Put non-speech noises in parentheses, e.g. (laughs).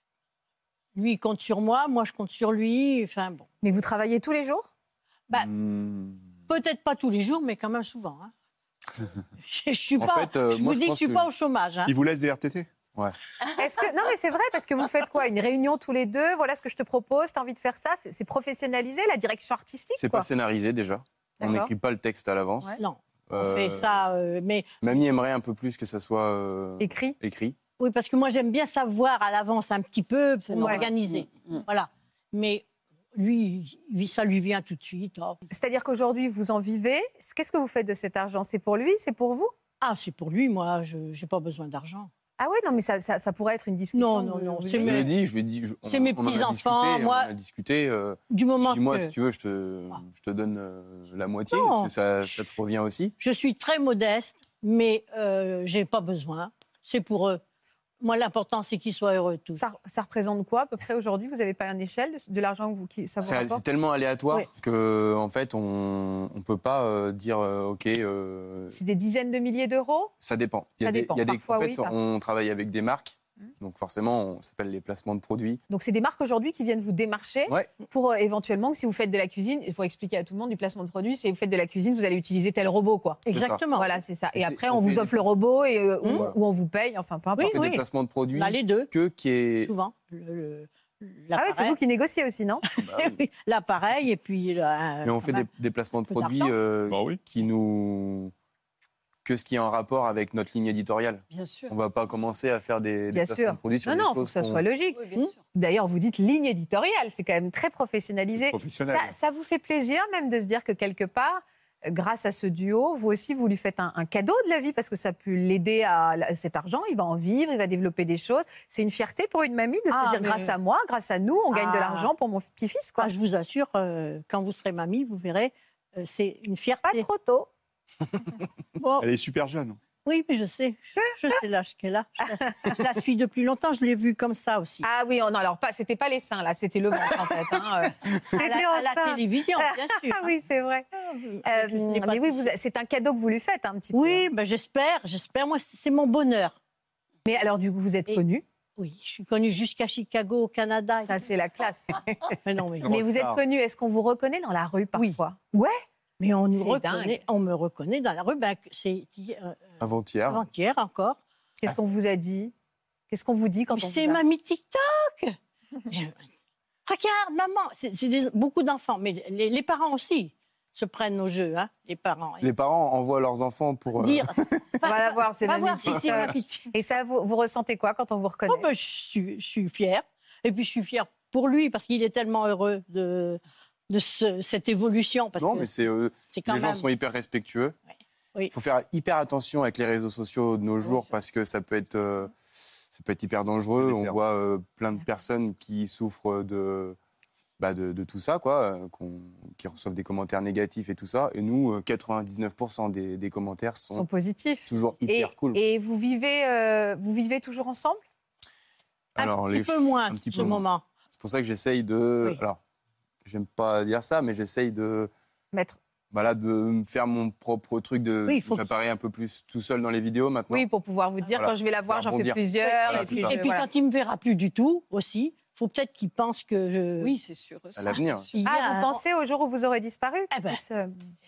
Lui il compte sur moi, moi je compte sur lui. Enfin bon, Mais vous travaillez tous les jours Bah, Hmm. peut-être pas tous les jours, mais quand même souvent. hein. (laughs) (laughs) je, je suis En pas. fait, euh, je vous moi, je dis que je pense suis que- pas au chômage. hein. Il vous laisse des RTT Est-ce que non mais c'est vrai parce que vous faites quoi Une réunion tous les deux Voilà ce que je te propose. T'as envie de faire ça C'est c'est professionnaliser la direction artistique C'est quoi. pas scénarisé déjà. On D'accord. n'écrit pas le texte à l'avance. Ouais. Non, on Euh, fait ça, euh, mais Mamie aimerait un peu plus que ça soit euh, Écrit. écrit. Oui, parce que moi, j'aime bien savoir à l'avance un petit peu C'est pour normal. m'organiser. Mm, mm. Voilà. Mais lui, lui, ça lui vient tout de suite. Oh. C'est-à-dire qu'aujourd'hui vous en vivez. Qu'est-ce que vous faites de cet argent C'est pour lui C'est pour vous Ah, c'est pour lui, moi, je n'ai pas besoin d'argent. Ah ouais non mais ça, ça, ça pourrait être une discussion. Non, non, de- non, de- c'est Je mes- lui ai dit, je lui ai dit. je- on c'est a- mes on en a petits-enfants, discuté, moi- On en a discuté. euh, Du moment Dis-moi, que si tu veux, je te, Ah. je te donne euh, la moitié, Non. parce que ça, ça te revient aussi. je suis très modeste, mais euh, j'ai pas besoin. C'est pour eux. Moi, l'important, c'est qu'ils soient heureux tous. Ça, ça représente quoi à peu près aujourd'hui Vous n'avez pas une échelle de, de l'argent que vous qui, ça vous C'est c'est rapporte tellement aléatoire Oui. que, en fait, on ne peut pas euh, dire, euh, OK, euh, C'est des dizaines de milliers d'euros ça dépend. Ça des, dépend. des- Parfois, en fait, oui, parfois. Mmh. on travaille avec des marques, donc forcément, on s'appelle les placements de produits. Donc c'est des marques aujourd'hui qui viennent vous démarcher Ouais. pour euh, éventuellement que si vous faites de la cuisine, et pour expliquer à tout le monde du placement de produit, si vous faites de la cuisine, vous allez utiliser tel robot quoi. Exactement. Voilà, c'est ça. Et, Et c'est- après on on fait vous des- offre le robot et euh, ou- Voilà. ou, on vous paye, enfin peu On importe. fait oui. des placements de produits On a les deux, que qui est. souvent. Le- le- Ah oui, c'est l'appareil. vous qui négociez aussi, non Bah oui. Oui, (laughs) L'appareil et puis. euh, là, euh, Mais on quand fait des, même. des placements de peu produits d'argent. euh, Bah oui. qui nous. que ce qui est en rapport avec notre ligne éditoriale. Bien sûr. On ne va pas commencer à faire des, des Bien placements sûr. de produits sur Non, des non, faut choses que ça qu'on- soit logique. Hmm Oui, bien sûr. D'ailleurs, vous dites ligne éditoriale, c'est quand même très professionnalisé. C'est professionnel. Ça, ça vous fait plaisir même de se dire que quelque part, euh, grâce à ce duo, vous aussi, vous lui faites un, un cadeau de la vie parce que ça a pu l'aider à la- cet argent, il va en vivre, il va développer des choses. C'est une fierté pour une mamie de Ah, se dire mais- grâce à moi, grâce à nous, on gagne de Ah. l'argent pour mon petit-fils. Quoi. Ah, je vous assure, euh, quand vous serez mamie, vous verrez, euh, c'est une Pas fierté. trop tôt. Bon, Elle est super jeune. Oui, mais je sais, je, je sais l'âge qu'elle a. Je la, je la suis depuis longtemps, je l'ai vue comme ça aussi. Ah oui, oh non, alors pas, c'était pas les seins là, c'était le ventre en fait. hein, euh. (laughs) à, la, à la télévision, (laughs) bien sûr. hein. Ah oui, c'est vrai. Avec Euh, les mais oui, vous- pâtisseries. c'est un cadeau que vous lui faites un petit peu. Oui, ben j'espère, j'espère. Moi, c'est c'est mon bonheur. Mais alors du coup, vous êtes Et- connu. Oui, je suis connue jusqu'à Chicago, au Canada. et Ça, tout. c'est la classe. (laughs) mais non, mais, mais vous êtes Rockstar. connu. Est-ce qu'on vous reconnaît dans la rue Oui. parfois mais on, nous C'est reconnaît, dingue. on me reconnaît dans la rue. Ben, que- c'est hi- euh, Avant-hier. avant-hier encore. Qu'est-ce Ah. qu'on vous a dit Qu'est-ce qu'on vous dit quand Mais on c'est vous a- mamie TikTok (laughs) Mais, euh, Regarde, maman C'est c'est des- beaucoup d'enfants, mais les, les parents aussi se prennent au jeu, hein, les parents. Les parents envoient leurs enfants pour. euh, (laughs) Dire, On va la voir, c'est va voir magnifique. si c'est Euh, ma petite. Et ça, vous, vous ressentez quoi quand on vous reconnaît Oh, ben, je, suis, je suis fière. Et puis, je suis fière pour lui, parce qu'il est tellement heureux de, de ce- cette évolution. Parce non, que mais c'est euh, c'est quand les gens même. sont hyper respectueux. Il Ouais. Oui. faut faire hyper attention avec les réseaux sociaux de nos jours ça- parce que ça peut être euh, ça peut être hyper dangereux. On Délétère. voit euh, plein de personnes qui souffrent de bah, de, de tout ça, quoi, euh, qu'on- qui reçoivent des commentaires négatifs et tout ça. Et nous, euh, 99% des, des commentaires sont, sont positifs. toujours hyper et, cool. Et vous vivez, euh, vous vivez toujours ensemble Alors, petit les- peu moins, un petit ce peu moins. moment. C'est pour ça que j'essaye de. Alors, j'aime pas dire ça, mais j'essaye de. Mettre. Voilà, de me faire mon propre truc, de Oui, il oui, faut- un peu plus tout seul dans les vidéos maintenant. Oui, pour pouvoir vous dire Voilà. quand je vais la voir, Faire j'en fais bondir. plusieurs. Voilà, et c'est puis, ça. Et puis voilà. quand il me verra plus du tout aussi, faut peut-être qu'il pense que je. Oui, c'est sûr. À l'avenir. Il y a Ah, un- Eh ben, vous pensez au jour où vous aurez disparu Parce, euh,